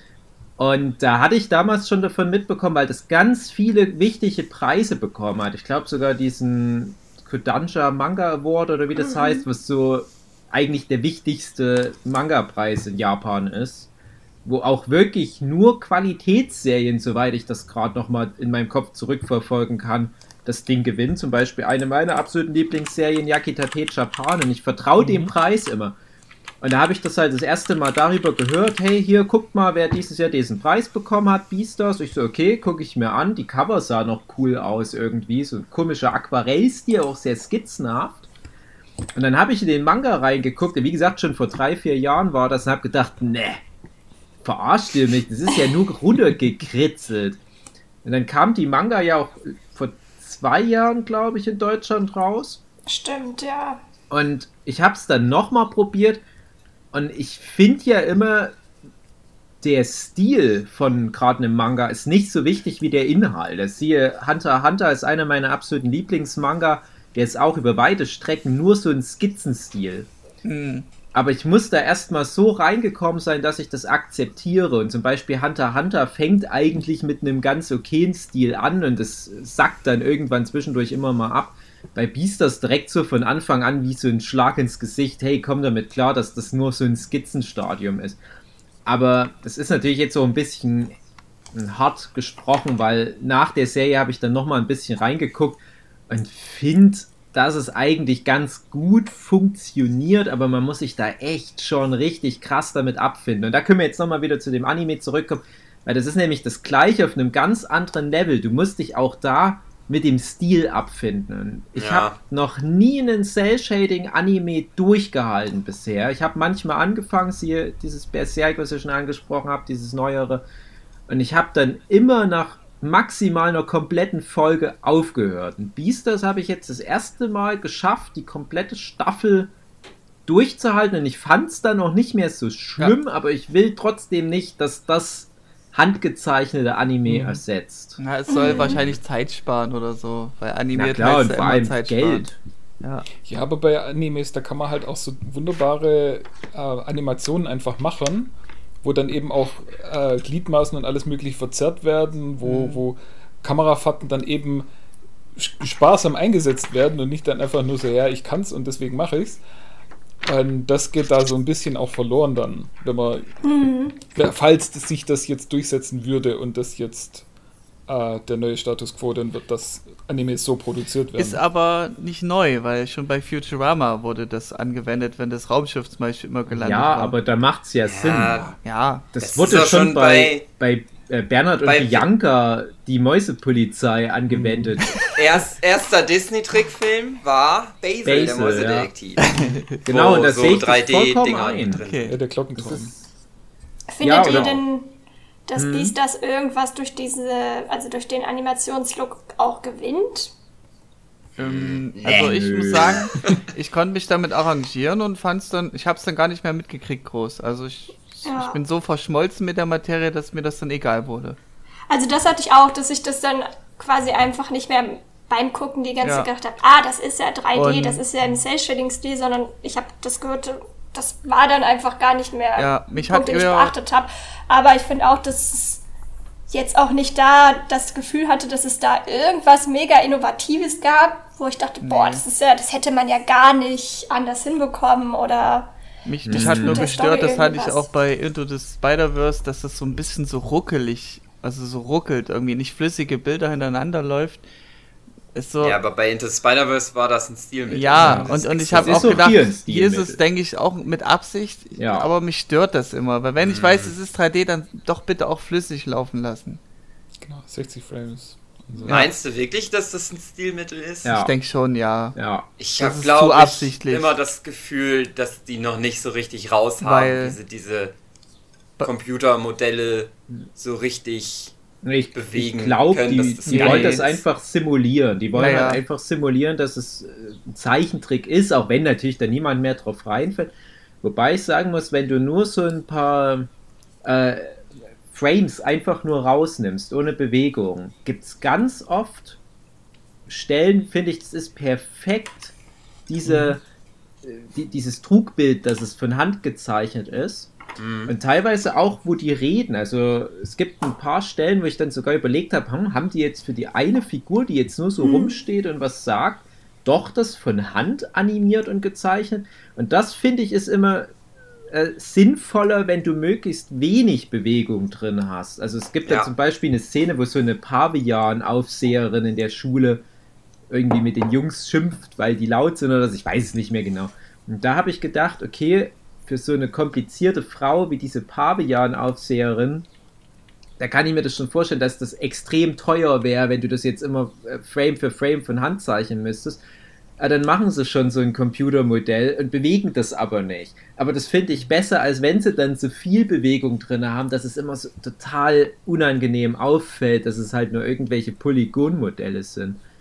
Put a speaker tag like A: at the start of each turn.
A: Und da hatte ich damals schon davon mitbekommen, weil das ganz viele wichtige Preise bekommen hat. Ich glaube sogar diesen Kodansha Manga Award oder wie das mhm. heißt, was so eigentlich der wichtigste Manga-Preis in Japan ist. Wo auch wirklich nur Qualitätsserien, soweit ich das gerade nochmal in meinem Kopf zurückverfolgen kann, das Ding gewinnen. Zum Beispiel eine meiner absoluten Lieblingsserien, Yakitate Japan. Und ich vertraue mhm. dem Preis immer. Und da habe ich das halt das erste Mal darüber gehört, hey, hier, guckt mal, wer dieses Jahr diesen Preis bekommen hat, Beastars. Ich so, okay, gucke ich mir an. Die Cover sah noch cool aus irgendwie, so ein komischer Aquarellstil, auch sehr skizzenhaft. Und dann habe ich in den Manga reingeguckt, wie gesagt, schon vor drei, vier Jahren war das und habe gedacht, ne, verarscht ihr mich, das ist ja nur runtergekritzelt. Und dann kam die Manga ja auch vor zwei Jahren, glaube ich, in Deutschland raus.
B: Stimmt, ja.
A: Und ich habe es dann nochmal probiert und ich finde ja immer, der Stil von gerade einem Manga ist nicht so wichtig wie der Inhalt. Das siehe, Hunter x Hunter ist einer meiner absoluten Lieblingsmanga. Der ist auch über weite Strecken nur so ein Skizzenstil. Hm. Aber ich muss da erstmal so reingekommen sein, dass ich das akzeptiere. Und zum Beispiel Hunter Hunter fängt eigentlich mit einem ganz okayen Stil an und es sackt dann irgendwann zwischendurch immer mal ab bei Beasters direkt so von Anfang an wie so ein Schlag ins Gesicht, hey, komm damit klar, dass das nur so ein Skizzenstadium ist. Aber das ist natürlich jetzt so ein bisschen hart gesprochen, weil nach der Serie habe ich dann nochmal ein bisschen reingeguckt und finde, dass es eigentlich ganz gut funktioniert, aber man muss sich da echt schon richtig krass damit abfinden. Und da können wir jetzt nochmal wieder zu dem Anime zurückkommen, weil das ist nämlich das gleiche auf einem ganz anderen Level. Du musst dich auch da mit dem Stil abfinden. Ich ja. habe noch nie einen Cell-Shading-Anime durchgehalten bisher. Ich habe manchmal angefangen, hier dieses Berserk, was ich schon angesprochen habe, dieses neuere. Und ich habe dann immer nach maximal einer kompletten Folge aufgehört. Und Beasters habe ich jetzt das erste Mal geschafft, die komplette Staffel durchzuhalten. Und ich fand es dann noch nicht mehr so schlimm, ja. aber ich will trotzdem nicht, dass das handgezeichnete Anime mhm. ersetzt.
C: Na, es soll mhm. wahrscheinlich Zeit sparen oder so, weil animiert
A: klar, heißt ja immer Zeit Geld.
D: Sparen. Ja. ja, aber bei Animes, da kann man halt auch so wunderbare äh, Animationen einfach machen, wo dann eben auch äh, Gliedmaßen und alles möglich verzerrt werden, wo, mhm. wo Kamerafahrten dann eben sparsam eingesetzt werden und nicht dann einfach nur so, ja, ich kann's und deswegen mache ich's. Und das geht da so ein bisschen auch verloren dann, wenn man, mhm. falls sich das jetzt durchsetzen würde und das jetzt äh, der neue Status quo, dann wird das Anime so produziert werden.
C: Ist aber nicht neu, weil schon bei Futurama wurde das angewendet, wenn das Raumschiff zum Beispiel immer gelandet
A: ja,
C: war.
A: Ja, aber da macht es ja, Sinn.
C: Ja,
A: das, das wurde schon bei, bei äh, Bernhard und Bianca, die Mäusepolizei, angewendet.
E: Erst, erster Disney-Trickfilm war Basil, Basil der Mäusedetektiv.
A: Ja. genau, und das so sehe ich 3D-Dinger
D: drin. Okay. Ja, der Glockentraum.
B: Findet ja, ihr denn, dass hm. Beast das irgendwas durch diese, also durch den Animationslook auch gewinnt?
C: Ähm, also ich muss sagen, ich konnte mich damit arrangieren und fand es dann, ich habe es dann gar nicht mehr mitgekriegt groß. Also ich ja. Ich bin so verschmolzen mit der Materie, dass mir das dann egal wurde.
B: Also das hatte ich auch, dass ich das dann quasi einfach nicht mehr beim Gucken die ganze ja. Zeit gedacht habe, ah, das ist ja 3D, Und das ist ja im Cell-Shading-Stil, sondern ich habe das gehört, das war dann einfach gar nicht mehr
C: ja, mich Punkt,
B: den ich beachtet habe. Aber ich finde auch, dass es jetzt auch nicht da das Gefühl hatte, dass es da irgendwas mega Innovatives gab, wo ich dachte, nee. boah, das ist ja, das hätte man ja gar nicht anders hinbekommen oder
C: mich, mich hat nur gestört, das hatte ich auch bei Into the Spider-Verse, dass das so ein bisschen so ruckelig, also so ruckelt, irgendwie nicht flüssige Bilder hintereinander läuft. Ist so,
E: ja, aber bei Into the Spider-Verse war das ein Stilmittel.
C: Ja, und, und ich habe auch so gedacht, hier ist es, denke ich, auch mit Absicht, ja. aber mich stört das immer, weil wenn ich mhm. weiß, es ist 3D, dann doch bitte auch flüssig laufen lassen.
D: Genau, 60 Frames.
E: So. Meinst du wirklich, dass das ein Stilmittel ist?
C: Ja. Ich denke schon, ja.
A: ja.
E: Ich habe, glaube ich, immer das Gefühl, dass die noch nicht so richtig raus haben, diese, diese Computermodelle so richtig
A: ich, bewegen. Ich glaube, die, die wollen das einfach simulieren. Die wollen naja. halt einfach simulieren, dass es äh, ein Zeichentrick ist, auch wenn natürlich da niemand mehr drauf reinfällt. Wobei ich sagen muss, wenn du nur so ein paar äh, Frames einfach nur rausnimmst, ohne Bewegung, gibt es ganz oft Stellen, finde ich, das ist perfekt, diese, mhm. die, dieses Trugbild, dass es von Hand gezeichnet ist, Mhm. Und teilweise auch, wo die reden. Also es gibt ein paar Stellen, wo ich dann sogar überlegt habe, hm, haben die jetzt für die eine Figur, die jetzt nur so mhm. rumsteht und was sagt, doch das von Hand animiert und gezeichnet? Und das finde ich ist immer äh, sinnvoller, wenn du möglichst wenig Bewegung drin hast. Also es gibt ja. da zum Beispiel eine Szene, wo so eine Pavian-Aufseherin in der Schule irgendwie mit den Jungs schimpft, weil die laut sind oder so. Ich weiß es nicht mehr genau. Und da habe ich gedacht, okay, für so eine komplizierte Frau wie diese Pavian-Aufseherin, da kann ich mir das schon vorstellen, dass das extrem teuer wäre, wenn du das jetzt immer äh, Frame für Frame von Hand zeichnen müsstest. Aber dann machen sie schon so ein Computermodell und bewegen das aber nicht. Aber das finde ich besser, als wenn sie dann so viel Bewegung drin haben, dass es immer so total unangenehm auffällt, dass es halt nur irgendwelche Polygonmodelle sind.